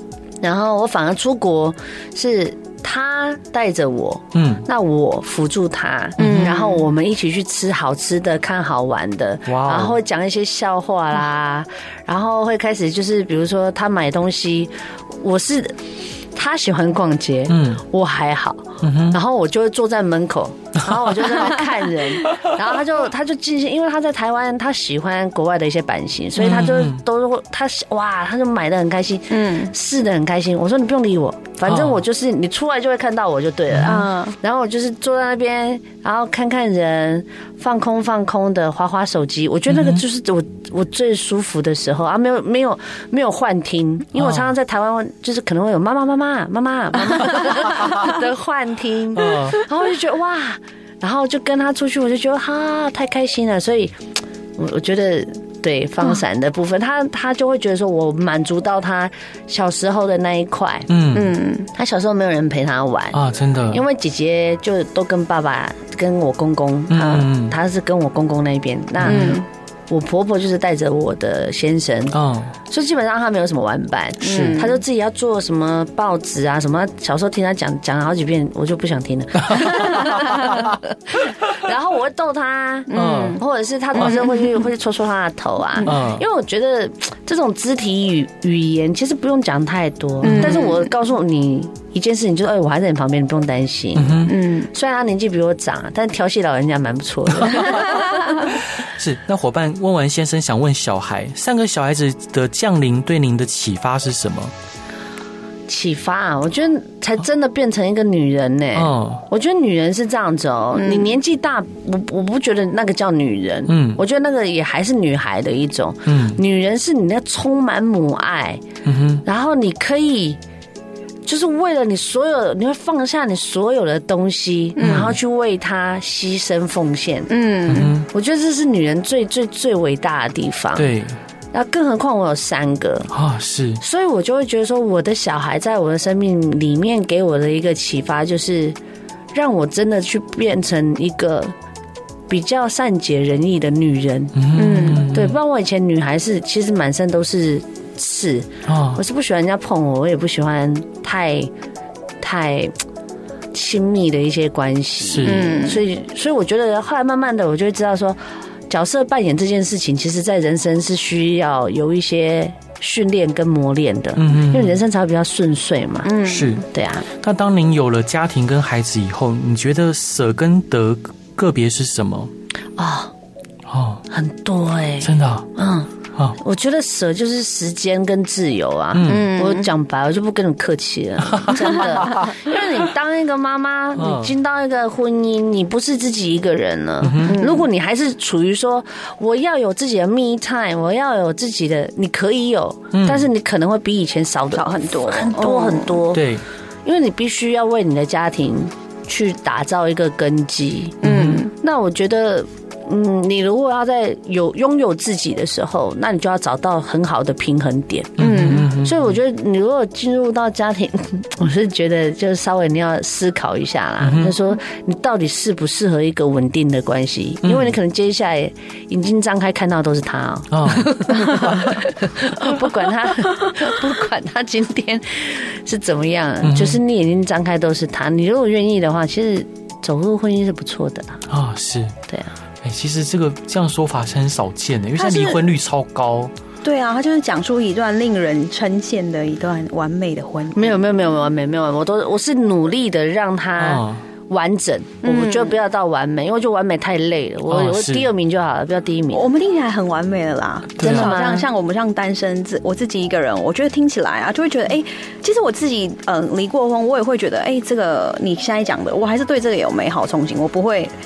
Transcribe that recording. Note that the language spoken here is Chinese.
然后我反而出国是他带着我，嗯，那我辅助他，嗯然后我们一起去吃好吃的，看好玩的，哇哦然后会讲一些笑话啦，然后会开始就是比如说他买东西，我是他喜欢逛街，嗯，我还好，然后我就会坐在门口，然后我就在那边看人， 然后他就他就进行，因为他在台湾，他喜欢国外的一些版型，所以他就嗯都会他哇，他就买的很开心，嗯试的很开心。我说你不用理我，反正哦我就是你出来就会看到我就对了啊。嗯，然后我就是坐在那边，然后看看人，放空放空的，划划手机。我觉得那个就是我、我最舒服的时候啊，没有没有没有幻听，因为我常常在台湾就是可能会有妈妈妈妈妈妈妈妈的 幻听，嗯然后我就觉得哇，然后就跟他出去，我就觉得哈、太开心了，所以我我觉得。对放闪的部分，他他就会觉得说，我满足到他小时候的那一块。嗯他小时候没有人陪他玩，啊，真的，因为姐姐就都跟爸爸、跟我公公，嗯啊，嗯她是跟我公公那边。那嗯我婆婆就是带着我的先生，嗯所以基本上她没有什么玩伴，嗯是她就自己要做什么报纸啊什么。小时候听她讲讲了好几遍，我就不想听了。 然后我会逗她，嗯或者是她有时候会去会去戳戳她的头啊，嗯因为我觉得这种肢体语语言其实不用讲太多，嗯但是我告诉你一件事情，就是哎，我还在你旁边，你不用担心。嗯，虽然他年纪比我长，但调戏老人家蛮不错 的。是。那伙伴问完先生，想问小孩，三个小孩子的降临对您的启发是什么？启发、啊，我觉得才真的变成一个女人呢、嗯我觉得女人是这样子哦、你年纪大，我我不觉得那个叫女人，嗯我觉得那个也还是女孩的一种。嗯女人是你那充满母爱，嗯哼，然后你可以就是为了你所有，你会放下你所有的东西，嗯然后去为他牺牲奉献。嗯我觉得这是女人最最最伟大的地方。，对那更何况我有三个，啊，是所以我就会觉得说，我的小孩在我的生命里面给我的一个启发，就是让我真的去变成一个比较善解人意的女人。嗯对，不然我以前女孩是其实满身都是刺，啊我，是不喜欢人家碰我，我也不喜欢太太亲密的一些关系。是嗯所以所以我觉得后来慢慢的，我就会知道说，角色扮演这件事情，其实在人生是需要有一些训练跟磨练的，嗯因为人生才会比较顺遂嘛。嗯，是。对啊，那当您有了家庭跟孩子以后，你觉得舍跟得个别是什么？啊、哦，很多哎、真的啊、嗯，哦我觉得舍就是时间跟自由啊。嗯我讲白，我就不跟你客气了，真的，因为你当一个妈妈，嗯你进到一个婚姻，你不是自己一个人了。嗯如果你还是处于说我要有自己的 me time，我要有自己的，你可以有，但是你可能会比以前少的少很多很多很多，对，因为你必须要为你的家庭去打造一个根基。嗯那我觉得嗯，你如果要在有拥有自己的时候，那你就要找到很好的平衡点。嗯所以我觉得，你如果进入到家庭， 我是觉得就是稍微你要思考一下嗯啦，就说你到底适不适合一个稳定的关系，嗯因为你可能接下来眼睛张开看到都是他哦、啊， 不管他， 不管他今天是怎么样，嗯就是你眼睛张开都是他。你如果愿意的话，其实走入婚姻是不错的啦。啊，是，对啊，哎、其实这个这样说法是很少见的，因为现它在是离婚率超高，对啊，他就是讲出一段令人称羡的一段完美的婚姻。没有没有没有完美，没有完美，我都我是努力的让他啊，完整，我觉得不要到完美，因为我觉得完美太累了。我哦我是哦第二名就好了，不要第一名。我们听起来很完美了啦，对啊至少真的吗像像我们像单身自我自己一个人，我觉得听起来啊，就会觉得哎、其实我自己嗯离过婚，我也会觉得哎、这个你现在讲的，我还是对这个有美好憧憬，我不会